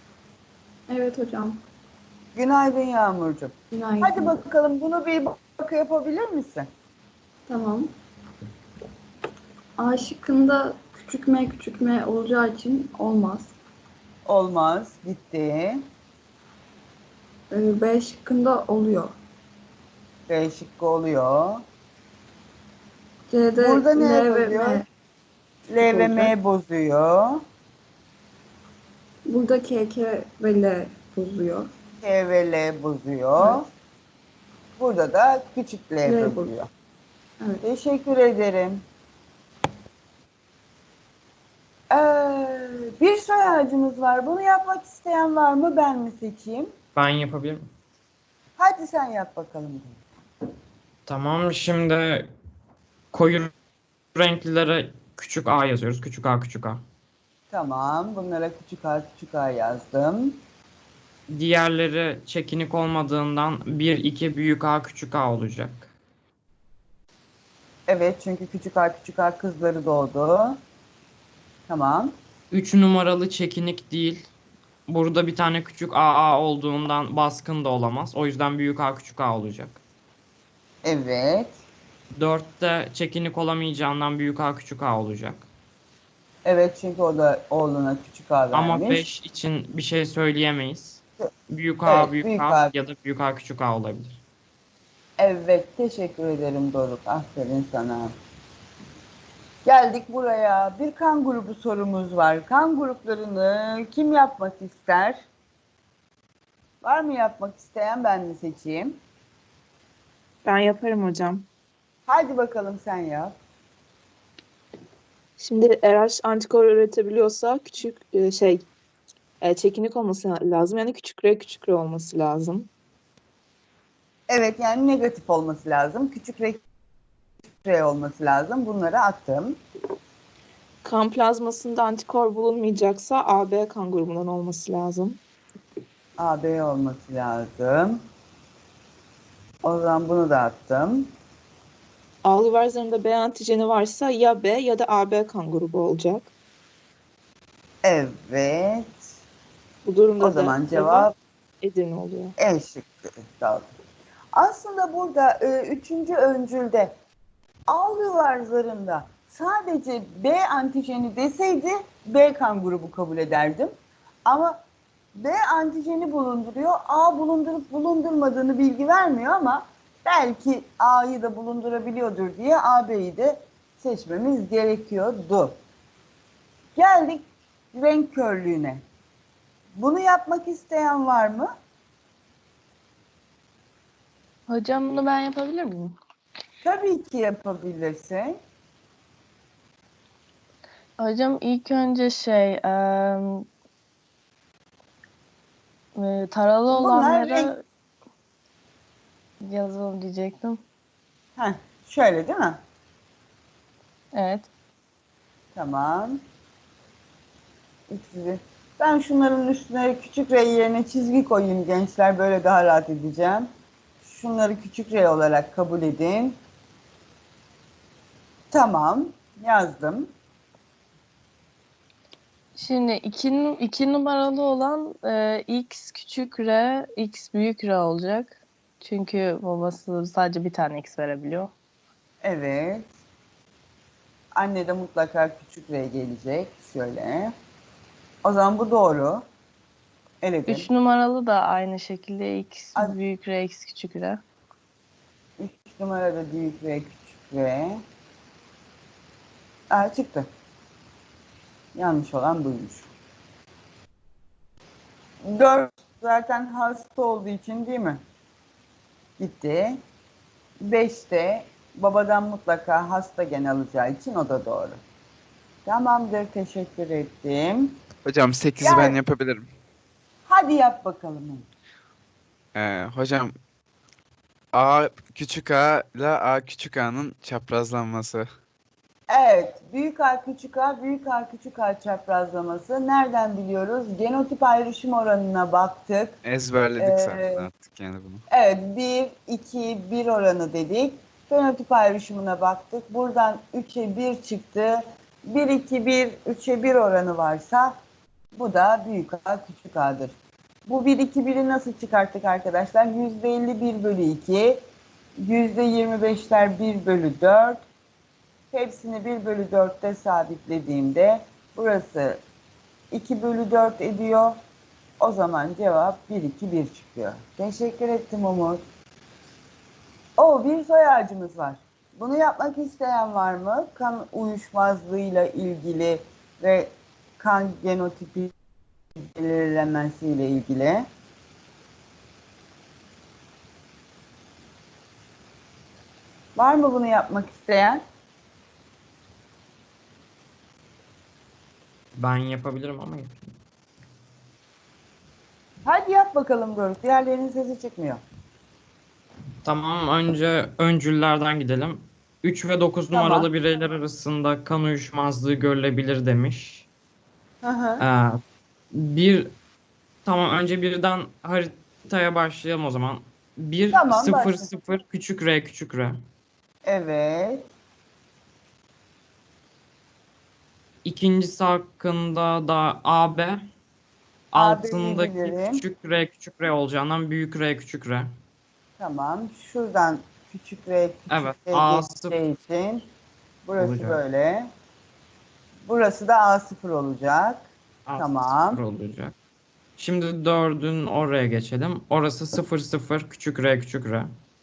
Evet hocam. Günaydın Yağmurcuğum. Günaydın. Hadi bakalım bunu bir bakı yapabilir misin? Tamam. A şıkkında küçük m küçük m olacağı için olmaz. Olmaz. Gitti. Ee, B şıkkında oluyor. B şıkkı oluyor. C'de Burada ne L ve oluyor? M. L ve. M bozuyor. Burada K, K ve L bozuyor. K ve L bozuyor. Evet. Burada da küçük L, bozuyor. Evet. Teşekkür ederim. Ee, bir soy ağacımız var. Bunu yapmak isteyen var mı? Ben mi seçeyim? Ben yapabilir miyim? Hadi sen yap bakalım. Tamam şimdi koyu renklilere küçük a yazıyoruz. Küçük a küçük a. Tamam. Bunlara küçük A küçük A yazdım. Diğerleri çekinik olmadığından 1 2 büyük a küçük a olacak. Evet çünkü küçük A küçük A kızları doğdu. Tamam. 3 numaralı çekinik değil. Burada bir tane küçük aa olduğundan baskın da olamaz. O yüzden büyük a küçük a olacak. Evet. 4'te çekinik olamayacağından büyük a küçük a olacak. Evet çünkü o da oğluna küçük A vermiş. Ama 5 için bir şey söyleyemeyiz. Büyük A Evet, büyük, büyük A, A. ya da büyük A küçük A olabilir. Evet, teşekkür ederim Doruk. Aferin sana. Geldik buraya. Bir kan grubu sorumuz var. Kan gruplarını kim yapmak ister? Var mı yapmak isteyen ben mi seçeyim? Ben yaparım hocam. Hadi bakalım sen yap. Şimdi RH antikor üretebiliyorsa küçük e, şey e, çekinik olması lazım. Yani küçük R küçük R olması lazım. Evet yani negatif olması lazım. Küçük re re olması lazım. Bunları attım. Kan plazmasında antikor bulunmayacaksa AB kan grubundan olması lazım. AB olması lazım. O zaman bunu da attım. Algıvar zarında B antijeni varsa ya B ya da AB kan grubu olacak. Evet. Bu durumda O da zaman cevap Edirne oluyor. E şıkkı. Doğru. Aslında burada e, üçüncü öncülde algılar zarında sadece B antijeni deseydi B kan grubu kabul ederdim. Ama B antijeni bulunduruyor. A bulundurup bulundurmadığını bilgi vermiyor ama belki A'yı da bulundurabiliyordur diye AB'yi de seçmemiz gerekiyordu. Geldik renk körlüğüne. Bunu yapmak isteyen var mı? Hocam bunu ben yapabilir miyim? Tabii ki yapabilirsin. Hocam ilk önce şey e, taralı olanlara renk- yazalım diyecektim. Heh, şöyle değil mi? Evet. Tamam. İkisi. Ben şunların üstüne küçük R yerine çizgi koyayım gençler. Böyle daha rahat edeceğim. Şunları küçük R olarak kabul edin. Tamam. Yazdım. Şimdi iki, iki numaralı olan e, x küçük r, x büyük r olacak. Çünkü babası sadece bir tane x verebiliyor. Evet. Anne de mutlaka küçük R gelecek. Şöyle. O zaman bu doğru. Eledim. Üç numaralı da aynı şekilde x Az- büyük r, x küçük r. 3 numarada büyük ve küçük ve Aa, çıktı. Yanlış olan buymuş. 4 zaten hasta olduğu için değil mi? Gitti. 5 de babadan mutlaka hasta gen alacağı için o da doğru. Tamamdır teşekkür ettim. Hocam 8'i Yani- ben yapabilirim. Hadi yap bakalım. Ee, hocam A küçük A ile A küçük A'nın çaprazlanması. Evet, büyük A küçük A, büyük A küçük A çaprazlaması. Nereden biliyoruz? Genotip ayrışım oranına baktık. Ezberledik Ee, zaten artık yani bunu. Evet, 1, 2, 1 oranı dedik. Fenotip ayrışımına baktık. Buradan 3'e 1 çıktı. 1, 2, 1, 3'e 1 oranı varsa bu da büyük A küçük A'dır. Bu 1, 2, 1'i nasıl çıkarttık arkadaşlar? %50 1 bölü 2, %25'ler 1 bölü 4, Hepsini 1 bölü 4'te sabitlediğimde burası 2 bölü 4 ediyor. O zaman cevap 1, 2, 1 çıkıyor. Teşekkür ettim Umut. O bir soy ağacımız var. Bunu yapmak isteyen var mı? Kan uyuşmazlığıyla ilgili ve kan genotipi belirlenmesiyle ilgili. Var mı bunu yapmak isteyen? Ben yapabilirim ama yapayım. Hadi yap bakalım Doruk. Diğerlerinin sesi çıkmıyor. Tamam önce öncüllerden gidelim. 3 ve 9 Tamam. numaralı bireyler arasında kan uyuşmazlığı görülebilir demiş. Hı. Ee, bir tamam önce birden haritaya başlayalım o zaman. 1 Tamam, 0 başla. 0 küçük r küçük r. Evet. İkincisi hakkında da AB altındaki bilirim. küçük r küçük r olacağından büyük r küçük r. Tamam. Şuradan küçük ve küçük Evet, ve A geçeceği için burası olacak. böyle. Burası da A0 olacak. A Tamam. sıfır olacak. Şimdi dördün oraya geçelim. Orası 0 0 küçük r küçük r.